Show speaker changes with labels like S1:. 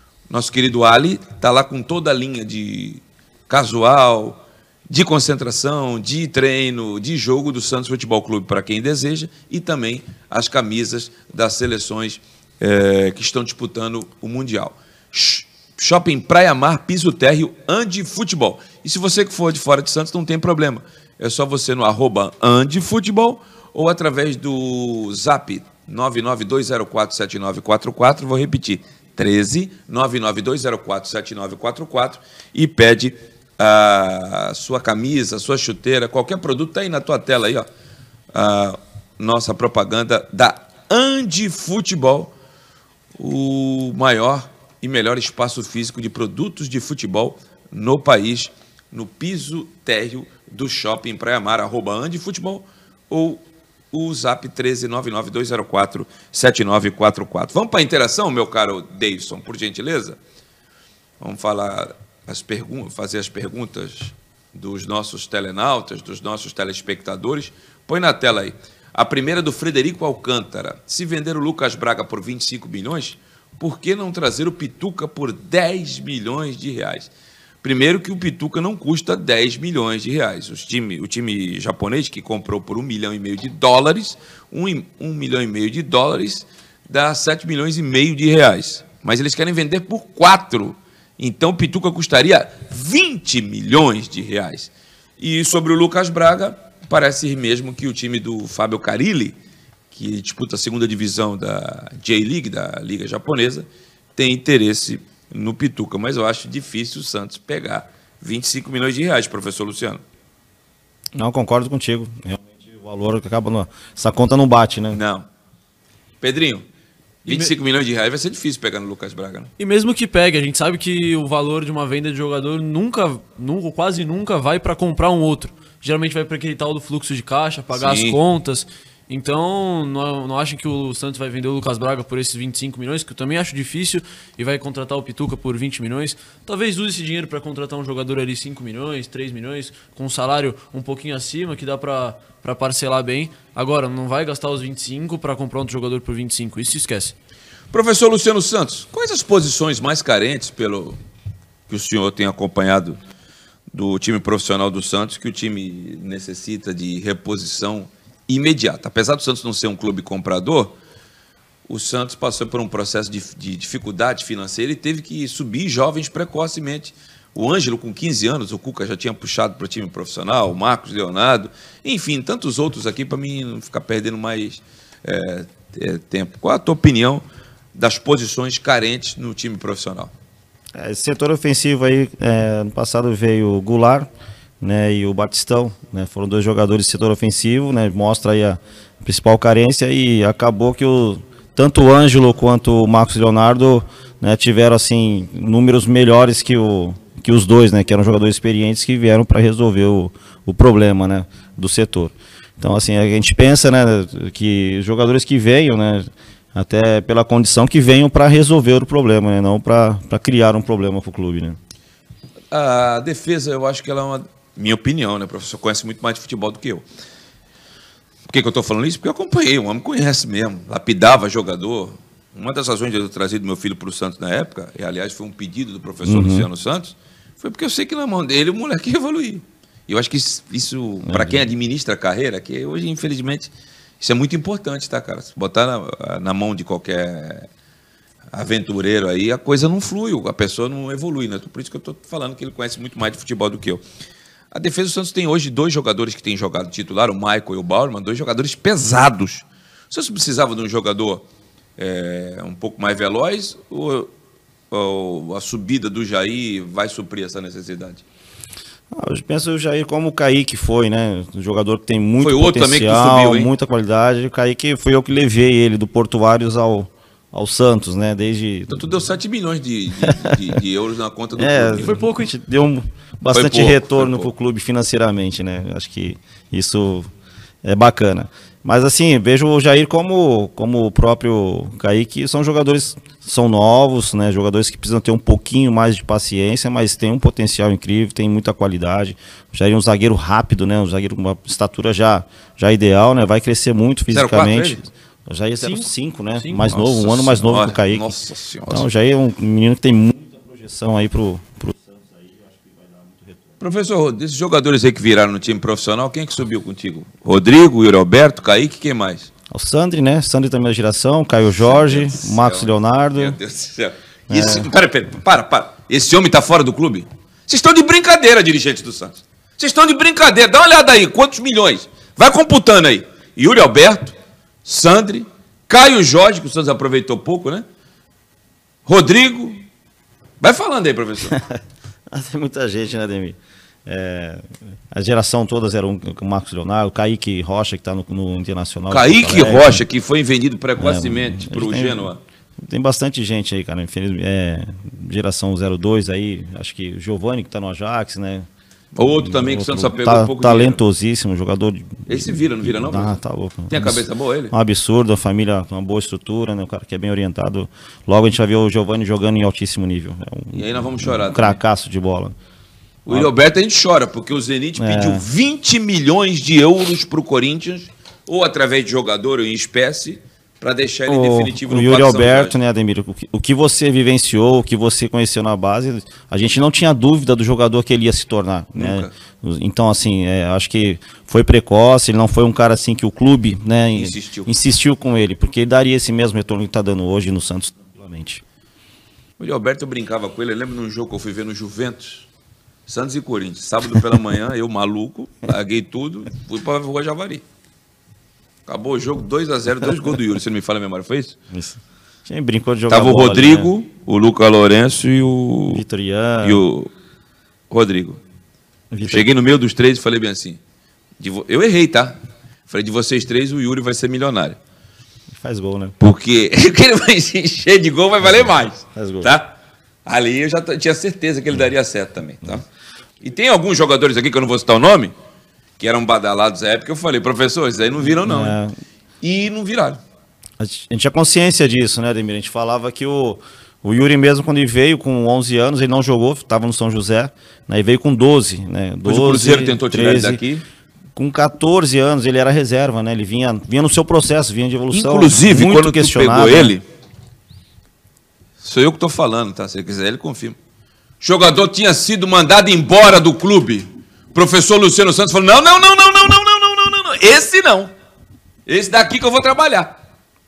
S1: nosso querido Ali está lá com toda a linha de casual, de concentração, de treino, de jogo do Santos Futebol Clube para quem deseja e também as camisas das seleções é, que estão disputando o Mundial. Shopping Praia Mar, piso térreo, Ande Futebol. E se você que for de fora de Santos, não tem problema. É só você no arroba Futebol ou através do zap 992047944, vou repetir, 13 992047944 e pede a sua camisa, a sua chuteira, qualquer produto, está aí na tua tela aí, ó. A nossa propaganda da Andi Futebol, o maior e melhor espaço físico de produtos de futebol no país, no piso térreo do Shopping Praia Mar, arroba Andi Futebol, ou o zap 13992047944. Vamos para a interação, meu caro Davidson, por gentileza? Vamos falar as fazer as perguntas dos nossos telenautas, dos nossos telespectadores. Põe na tela aí. A primeira do Frederico Alcântara. Se vender o Lucas Braga por 25 milhões, por que não trazer o Pituca por 10 milhões de reais? Primeiro que o Pituca não custa 10 milhões de reais. Os time, o time japonês que comprou por 1 milhão e meio de dólares, 1, 1 milhão e meio de dólares dá 7 milhões e meio de reais. Mas eles querem vender por 4 então o Pituca custaria 20 milhões de reais. E sobre o Lucas Braga, parece mesmo que o time do Fábio Carilli, que disputa a segunda divisão da J-League, da Liga Japonesa, tem interesse no Pituca. Mas eu acho difícil o Santos pegar 25 milhões de reais, professor Luciano.
S2: Não, concordo contigo. Realmente o valor que acaba. Essa conta não bate, né?
S1: Não. Pedrinho, 25 me... milhões de reais vai ser difícil pegar no Lucas Braga. Né?
S3: E mesmo que pegue, a gente sabe que o valor de uma venda de jogador nunca, nunca quase nunca vai para comprar um outro. Geralmente vai para aquele tal do fluxo de caixa, pagar Sim. as contas. Então, não, não acham que o Santos vai vender o Lucas Braga por esses 25 milhões, que eu também acho difícil, e vai contratar o Pituca por 20 milhões. Talvez use esse dinheiro para contratar um jogador ali 5 milhões, 3 milhões, com um salário um pouquinho acima, que dá para parcelar bem. Agora, não vai gastar os 25 para comprar outro jogador por 25, isso esquece.
S1: Professor Luciano Santos, quais as posições mais carentes pelo que o senhor tem acompanhado do time profissional do Santos, que o time necessita de reposição imediata. Apesar do Santos não ser um clube comprador, o Santos passou por um processo de, de dificuldade financeira e teve que subir jovens precocemente. O Ângelo, com 15 anos, o Cuca já tinha puxado para o time profissional, o Marcos Leonardo, enfim, tantos outros aqui para mim não ficar perdendo mais é, é, tempo. Qual a tua opinião das posições carentes no time profissional?
S2: É, setor ofensivo aí, é, no passado veio o Goulart né, e o Batistão, né, foram dois jogadores de setor ofensivo, né, mostra aí a principal carência e acabou que o, tanto o Ângelo quanto o Marcos Leonardo né, tiveram assim números melhores que o, que os dois, né, que eram jogadores experientes que vieram para resolver o, o problema, né, do setor. Então, assim, a gente pensa, né, que jogadores que venham, né, até pela condição que venham para resolver o problema, né, não para criar um problema para o clube, né.
S1: A defesa, eu acho que ela é uma minha opinião, né, o professor conhece muito mais de futebol do que eu. Por que, que eu estou falando isso? Porque eu acompanhei, o homem conhece mesmo, lapidava jogador. Uma das razões de eu ter trazido meu filho para o Santos na época, e aliás foi um pedido do professor uhum. Luciano Santos, foi porque eu sei que na mão dele o moleque ia evoluir. E eu acho que isso, para quem administra a carreira, que hoje, infelizmente, isso é muito importante, tá, cara? Se botar na, na mão de qualquer aventureiro aí, a coisa não flui, a pessoa não evolui, né? Por isso que eu estou falando que ele conhece muito mais de futebol do que eu. A defesa do Santos tem hoje dois jogadores que têm jogado titular, o Michael e o Bauerman, dois jogadores pesados. O Santos precisava de um jogador é, um pouco mais veloz ou ou a subida do Jair vai suprir essa necessidade?
S2: Ah, eu penso o Jair como o Kaique foi, né? Um jogador que tem muito foi outro potencial, também que subiu, muita qualidade. O Kaique foi eu que levei ele do Portuários ao, ao Santos, né? Desde.
S1: Então tu deu 7 milhões de, de, de, de euros na conta do
S2: é,
S1: clube.
S2: Foi pouco, a gente deu um, bastante pouco, retorno para o clube financeiramente, né? Acho que isso é bacana. Mas assim, vejo o Jair como, como o próprio Kaique, são jogadores, são novos, né? Jogadores que precisam ter um pouquinho mais de paciência, mas tem um potencial incrível, tem muita qualidade. O Jair é um zagueiro rápido, né? Um zagueiro com uma estatura já, já ideal, né? Vai crescer muito fisicamente. O Jair é 5, né? Cinco? Mais novo, um ano mais novo que o Kaique. Nossa senhora. Então o Jair é um menino que tem muita projeção aí pro, pro
S1: Professor, desses jogadores aí que viraram no time profissional, quem é que subiu contigo? Rodrigo, Yuri Alberto, Kaique, quem mais?
S2: O Sandri, né? Sandri também da geração, Caio Jorge, Marcos Leonardo. Meu Deus do
S1: céu. É. Esse, pera, pera, para, para. Esse homem tá fora do clube? Vocês estão de brincadeira, dirigentes do Santos. Vocês estão de brincadeira. Dá uma olhada aí, quantos milhões? Vai computando aí. Yuri Alberto, Sandri, Caio Jorge, que o Santos aproveitou pouco, né? Rodrigo. Vai falando aí, professor.
S2: Tem muita gente, né, Demi? É, a geração todas eram o Marcos Leonardo, o Kaique Rocha, que está no, no, Internacional.
S1: Kaique Rocha, que foi vendido precocemente é, para o Genoa.
S2: Tem bastante gente aí, cara. Infelizmente, é, geração 02 aí, acho que o Giovanni, que está no Ajax, né?
S1: Outro também que o Santos pegou
S2: tá, um pouco Talentosíssimo, jogador. De,
S1: Esse vira, não vira não?
S2: Ah, tá louco.
S1: Tem a cabeça boa ele?
S2: Um absurdo, a família com uma boa estrutura, né? O cara que é bem orientado. Logo a gente vai ver o Giovanni jogando em altíssimo nível. É
S1: um, e aí nós vamos chorar.
S2: Um cracaço de bola.
S1: O Alberto a gente chora, porque o Zenit é. pediu 20 milhões de euros para o Corinthians, ou através de jogador ou em espécie, para deixar ele o, definitivo
S2: o no Yuri Alberto, né, Ademir? O que, o que você vivenciou, o que você conheceu na base, a gente não tinha dúvida do jogador que ele ia se tornar. Né? Então, assim, é, acho que foi precoce, ele não foi um cara assim que o clube né, insistiu. insistiu com ele, porque ele daria esse mesmo retorno que está dando hoje no Santos, tranquilamente.
S1: O Yuri Alberto brincava com ele, eu lembro num jogo que eu fui ver no Juventus, Santos e Corinthians. Sábado pela manhã, eu maluco, larguei tudo, fui para Rua Javari. Acabou o jogo 2 a 0 dois gols do Yuri, se não me fala a memória, foi isso? Isso.
S2: Quem brincou de jogar
S1: Tava o Rodrigo, ali, né? o Luca Lourenço e o.
S2: Vitoriano.
S1: E o Rodrigo. Vitor... Cheguei no meio dos três e falei bem assim. Vo... Eu errei, tá? Falei, de vocês três, o Yuri vai ser milionário.
S2: Faz gol, né?
S1: Porque ele vai se encher de gol, vai valer mais. Faz gol. Tá? Ali eu já tinha certeza que ele daria certo também, tá? E tem alguns jogadores aqui, que eu não vou citar o nome, que eram badalados na época, eu falei, professor, esses aí não viram não. É. E não viraram.
S2: A gente tinha consciência disso, né, Ademir? A gente falava que o, o Yuri mesmo, quando ele veio com 11 anos, ele não jogou, estava no São José, né, e veio com 12, né? 12,
S1: o Cruzeiro tentou tirar 13, ele daqui.
S2: Com 14 anos, ele era reserva, né? Ele vinha, vinha no seu processo, vinha de evolução.
S1: Inclusive, quando questionado, tu pegou ele, sou eu que estou falando, tá? Se ele quiser, ele confirma jogador tinha sido mandado embora do clube. O professor Luciano Santos falou: não, não, não, não, não, não, não, não, não, não. Esse não. Esse daqui que eu vou trabalhar.